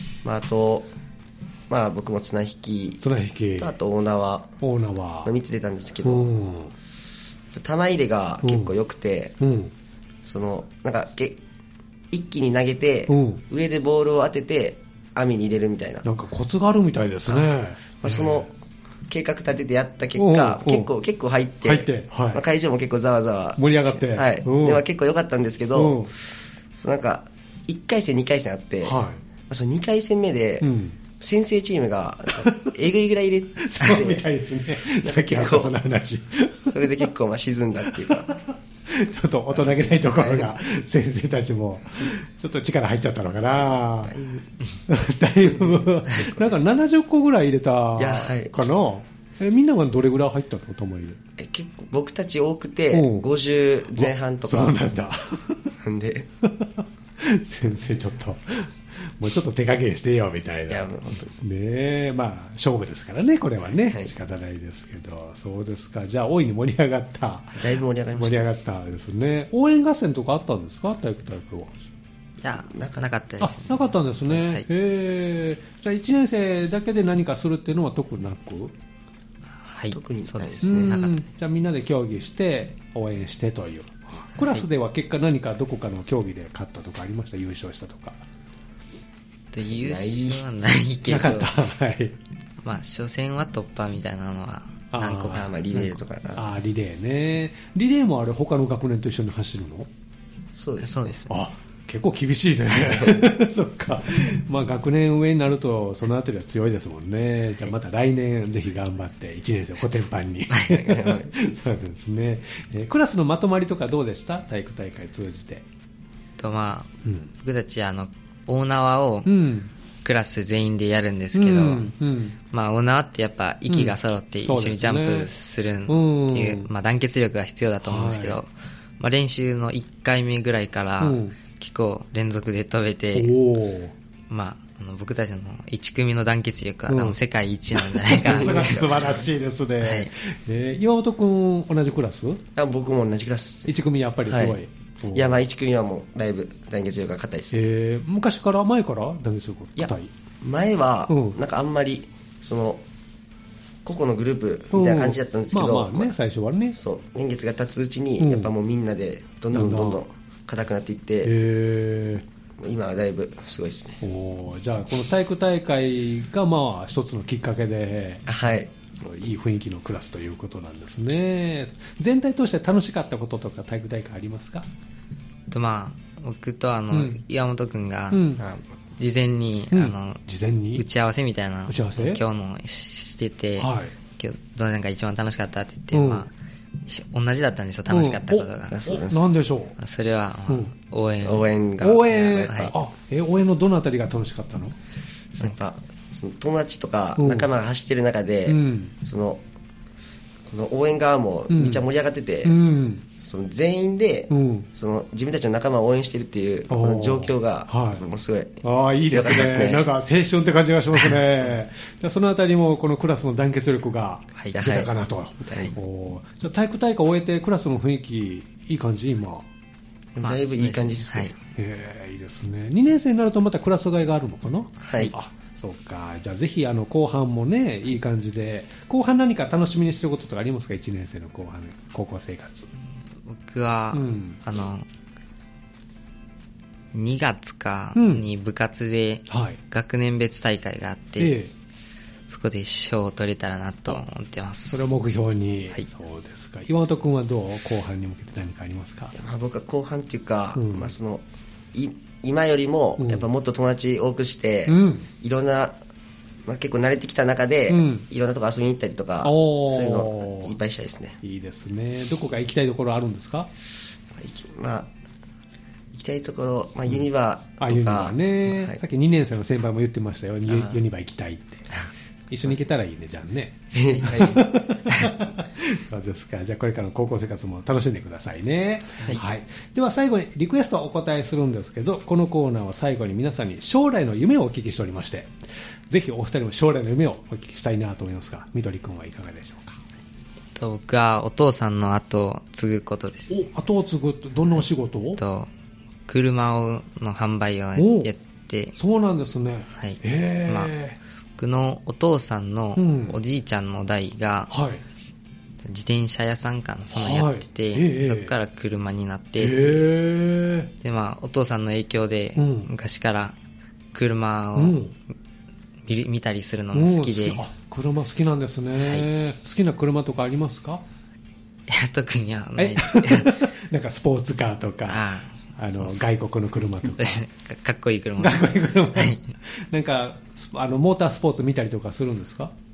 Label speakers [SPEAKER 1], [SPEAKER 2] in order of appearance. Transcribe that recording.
[SPEAKER 1] まあ、あと、まあ、僕も綱引き、
[SPEAKER 2] 綱引き、
[SPEAKER 1] とあと大縄
[SPEAKER 2] オーナーは
[SPEAKER 1] の、3つ出たんですけ
[SPEAKER 2] う
[SPEAKER 1] ど、
[SPEAKER 2] ん
[SPEAKER 1] 玉入れが結構良くて、
[SPEAKER 2] うん、
[SPEAKER 1] その、なんか、げ一気に投げて
[SPEAKER 2] うん、
[SPEAKER 1] 上でボールを当てて、網に入れるみたいな。
[SPEAKER 2] なんかコツがあるみたいですね。
[SPEAKER 1] まあ、その計画立ててやった結
[SPEAKER 2] おうお
[SPEAKER 1] 果
[SPEAKER 2] う、
[SPEAKER 1] 結構結構入って、
[SPEAKER 2] 入ってはい
[SPEAKER 1] まあ会場も結構ざわざわ
[SPEAKER 2] 盛り上がって
[SPEAKER 1] はい、
[SPEAKER 2] うん
[SPEAKER 1] でまあ結構良かったんですけ
[SPEAKER 2] うん
[SPEAKER 1] ど、そのなんか1回戦、2回戦あって、ま
[SPEAKER 2] は
[SPEAKER 1] あその2回戦目
[SPEAKER 2] い。
[SPEAKER 1] で、
[SPEAKER 2] うん。
[SPEAKER 1] 先制チームがなんかえぐいぐらい入れてて、
[SPEAKER 2] そうみたいですね。
[SPEAKER 1] な
[SPEAKER 2] さ
[SPEAKER 1] んか
[SPEAKER 2] っきの
[SPEAKER 1] 結構
[SPEAKER 2] その話。ち
[SPEAKER 1] それで結構まあ沈んだっていうか、
[SPEAKER 2] ょっと大人げないところが、先生たちも、ちょっと力入っちゃったのかな。だいぶ、なんか70個ぐらい入れた
[SPEAKER 1] いやはい
[SPEAKER 2] かな。えみんながどれぐらい入ったの玉入れ。
[SPEAKER 1] え結構僕たち多くて、
[SPEAKER 2] うん
[SPEAKER 1] 50前半とか、
[SPEAKER 2] そうなんだ。
[SPEAKER 1] なん で、
[SPEAKER 2] 先生ちょっと、もうちょっと手加減してよみたい
[SPEAKER 1] い
[SPEAKER 2] な。
[SPEAKER 1] や、もう本当に、
[SPEAKER 2] ねえ、まあ、勝負ですからね、これはね、
[SPEAKER 1] はい
[SPEAKER 2] 仕方ないですけど、そうですか、じゃあ、大いに盛り上がった、
[SPEAKER 1] だいぶ盛り上がりま
[SPEAKER 2] 盛
[SPEAKER 1] し
[SPEAKER 2] り
[SPEAKER 1] た。
[SPEAKER 2] 上がったですね、応援合戦とかあったんですか、体育大会は。
[SPEAKER 3] いや、なかなかったで
[SPEAKER 2] あ
[SPEAKER 3] す。
[SPEAKER 2] なかったんですね、
[SPEAKER 3] はい
[SPEAKER 2] へえじゃあ、1年生だけで何かするっていうのは特なく、
[SPEAKER 3] はい、
[SPEAKER 1] 特に
[SPEAKER 3] そうで
[SPEAKER 1] ですね
[SPEAKER 3] ね、
[SPEAKER 2] うん
[SPEAKER 3] なかったです。
[SPEAKER 2] じゃあ、みんなで競技して、応援してという、クラスでは結果、何かどこかの競技で勝ったとかありました、優勝したとか、
[SPEAKER 3] と優勝はないけど、
[SPEAKER 2] なかった、はい、
[SPEAKER 3] まあ、初戦は突破みたいなのは何個
[SPEAKER 1] あ
[SPEAKER 3] か
[SPEAKER 1] ーまあリレーとか
[SPEAKER 2] あーリレーね、リレーもあれ、他の学年と一緒に走るの
[SPEAKER 1] そうです。
[SPEAKER 3] そうですね
[SPEAKER 2] あ結構厳しいね、そっか、まあ、学年上になると、そのあたりは強いですもんね、じゃあまた来年、ぜひ頑張って、1年生、コテンパンに、 そうですね、えークラスのまとまりとかどうでした、体育大会通じて。
[SPEAKER 3] とまあ
[SPEAKER 2] うん、
[SPEAKER 3] 僕たちあの大縄を
[SPEAKER 2] うん、
[SPEAKER 3] クラス全員でやるんですけど、
[SPEAKER 2] うんうん
[SPEAKER 3] まあ、大縄ってやっぱ息が揃って
[SPEAKER 2] うん
[SPEAKER 3] 一緒にジャンプするって
[SPEAKER 2] そう
[SPEAKER 3] い
[SPEAKER 2] です
[SPEAKER 3] う、
[SPEAKER 2] ねうん
[SPEAKER 3] まあ、団結力が必要だと思うんですけど、
[SPEAKER 2] はい
[SPEAKER 3] まあ、練習の1回目ぐらいから
[SPEAKER 2] うん
[SPEAKER 3] 結構連続で飛べて、
[SPEAKER 2] おー
[SPEAKER 3] まあ、あの僕たちの1組の団結力は多分世界一なんじゃないかな と
[SPEAKER 2] それが素晴らしいですね。
[SPEAKER 3] はい
[SPEAKER 2] えー岩本君、同じクラス
[SPEAKER 1] あ僕も同じクラスです
[SPEAKER 2] ?1 組やっぱりすご。
[SPEAKER 1] はいいやまあ1組はもうだいぶ団結力が硬いです、
[SPEAKER 2] えー昔から前から何ですよ、
[SPEAKER 1] いや
[SPEAKER 2] 硬い。
[SPEAKER 1] 前は
[SPEAKER 2] うん
[SPEAKER 1] なんかあんまりその個々のグループみたいな感じだったんですけど、
[SPEAKER 2] まあまあね、最初はね。
[SPEAKER 1] そう年月が経つうち
[SPEAKER 2] うん
[SPEAKER 1] にやっぱもうみんなでどんどんどんどん硬くなっていって、
[SPEAKER 2] えー
[SPEAKER 1] 今はだいぶすごいですね
[SPEAKER 2] おーじゃあ、この体育大会がまあ一つのきっかけで、
[SPEAKER 1] はい
[SPEAKER 2] いい雰囲気のクラスということなんですね。全体として楽しかったこととか、体育大会ありますか
[SPEAKER 3] とまあ僕とあの、
[SPEAKER 2] うん
[SPEAKER 3] 岩本君が
[SPEAKER 2] うん
[SPEAKER 1] あ
[SPEAKER 3] 事前に、
[SPEAKER 2] うん
[SPEAKER 3] あの
[SPEAKER 2] 事前に
[SPEAKER 3] 打ち合わせみたいな
[SPEAKER 2] 打ち合わせ
[SPEAKER 3] 今日のしてて、
[SPEAKER 2] はい
[SPEAKER 3] 今日どれなんか一番楽しかったって言って、
[SPEAKER 2] うん
[SPEAKER 3] まあし同じだったんですよ楽しかったことが、
[SPEAKER 1] そうなんです
[SPEAKER 2] なんでしょ
[SPEAKER 3] それは、まあ
[SPEAKER 2] うん
[SPEAKER 3] 応援
[SPEAKER 1] 応援
[SPEAKER 2] う
[SPEAKER 1] が
[SPEAKER 2] 応援、
[SPEAKER 3] はい
[SPEAKER 2] あえ応援のどのあたりが楽しかったの
[SPEAKER 1] なんかその友達とか
[SPEAKER 2] うん
[SPEAKER 1] 仲間が走ってる中で、
[SPEAKER 2] うん
[SPEAKER 1] そのこの応援側も
[SPEAKER 2] うん
[SPEAKER 1] めっちゃ盛り上がってて、
[SPEAKER 2] うん
[SPEAKER 1] その全員で、
[SPEAKER 2] うん
[SPEAKER 1] その自分たちの仲間を応援してるっていうこ
[SPEAKER 2] おー
[SPEAKER 1] の状況が、
[SPEAKER 2] はい
[SPEAKER 1] もうすごい
[SPEAKER 2] ああ、いいです
[SPEAKER 1] 良かっ
[SPEAKER 2] ね。
[SPEAKER 1] たですね
[SPEAKER 2] なんか青春って感じがしますね。じゃあそのあたりも、このクラスの団結力が
[SPEAKER 3] はい
[SPEAKER 2] 出たかなと。おーじゃあ体育大会終えて、クラスの雰囲気、いい感じ、今。
[SPEAKER 1] だいぶいい感じです
[SPEAKER 3] はい
[SPEAKER 1] ね、
[SPEAKER 2] えーいいですね。2年生になるとまたクラス替えがあるのかな
[SPEAKER 1] はい
[SPEAKER 2] あ、そうか。じゃあぜひ、あの、後半もね、いい感じで。後半何か楽しみにしてることとかありますか ?1 年生の後半、高校生活。
[SPEAKER 3] 僕は、
[SPEAKER 2] うん
[SPEAKER 3] あの2月か
[SPEAKER 2] うん
[SPEAKER 3] に部活で
[SPEAKER 2] はい。
[SPEAKER 3] 学年別大会があって、
[SPEAKER 2] ええ
[SPEAKER 3] そこで賞を取れたらなと思ってます
[SPEAKER 2] それを目標に、
[SPEAKER 3] はい
[SPEAKER 2] そうですか岩本君はどう後半に向けて何かありますか
[SPEAKER 1] まあ、僕は後半っていうか、
[SPEAKER 2] うん
[SPEAKER 1] まあ、そのい今よりも
[SPEAKER 2] うん
[SPEAKER 1] やっぱもっと友達多くして、
[SPEAKER 2] うん
[SPEAKER 1] いろんな、まあ、結構慣れてきた中で、
[SPEAKER 2] うん
[SPEAKER 1] いろんなとこ遊びに行ったりとか
[SPEAKER 2] おー
[SPEAKER 1] そういうのいっぱいしたいですね、
[SPEAKER 2] いいですねどこか行きたいところあるんですか
[SPEAKER 1] まあいきまあ、行きたいところ、まあ、ユニバとか、
[SPEAKER 2] あユニバね、
[SPEAKER 1] はい
[SPEAKER 2] さっき2年生の先輩も言ってましたよユ
[SPEAKER 1] あー
[SPEAKER 2] ユニバ行きたいって一緒に行けたらいいねじゃんね そうですかじゃあこれからの高校生活も楽しんでくださいね、はいでは最後にリクエストをお答えするんですけどこのコーナーは最後に皆さんに将来の夢をお聞きしておりましてぜひお二人も将来の夢をお聞きしたいなと思いますがみどりくんはいかがでしょうか
[SPEAKER 3] と僕はお父さんの後を継ぐことです
[SPEAKER 2] お後を継ぐってどんなお仕事を、
[SPEAKER 3] と車をの販売
[SPEAKER 2] お
[SPEAKER 3] をやって
[SPEAKER 2] そうなんですね。
[SPEAKER 3] はい
[SPEAKER 2] へー
[SPEAKER 3] まあ僕のお父さんの
[SPEAKER 2] うん
[SPEAKER 3] おじいちゃんの代が
[SPEAKER 2] はい。
[SPEAKER 3] 自転車屋さんかなそのやってて、
[SPEAKER 2] はいええ
[SPEAKER 3] そこから車になって、
[SPEAKER 2] へー
[SPEAKER 3] でまあお父さんの影響で
[SPEAKER 2] うん
[SPEAKER 3] 昔から車を
[SPEAKER 2] うん
[SPEAKER 3] 見る見たりするのも好きで、
[SPEAKER 2] うんあ車好きなんですね、好きな車とかありますか
[SPEAKER 3] 特にはない
[SPEAKER 2] え
[SPEAKER 3] です
[SPEAKER 2] なんかスポーツカーとか、
[SPEAKER 3] あ
[SPEAKER 2] あの外国の車とか、
[SPEAKER 3] あ かかっこいい車
[SPEAKER 2] 外国の車
[SPEAKER 3] はい、
[SPEAKER 2] なんかスあのモータースポーツ見たりとかするんですか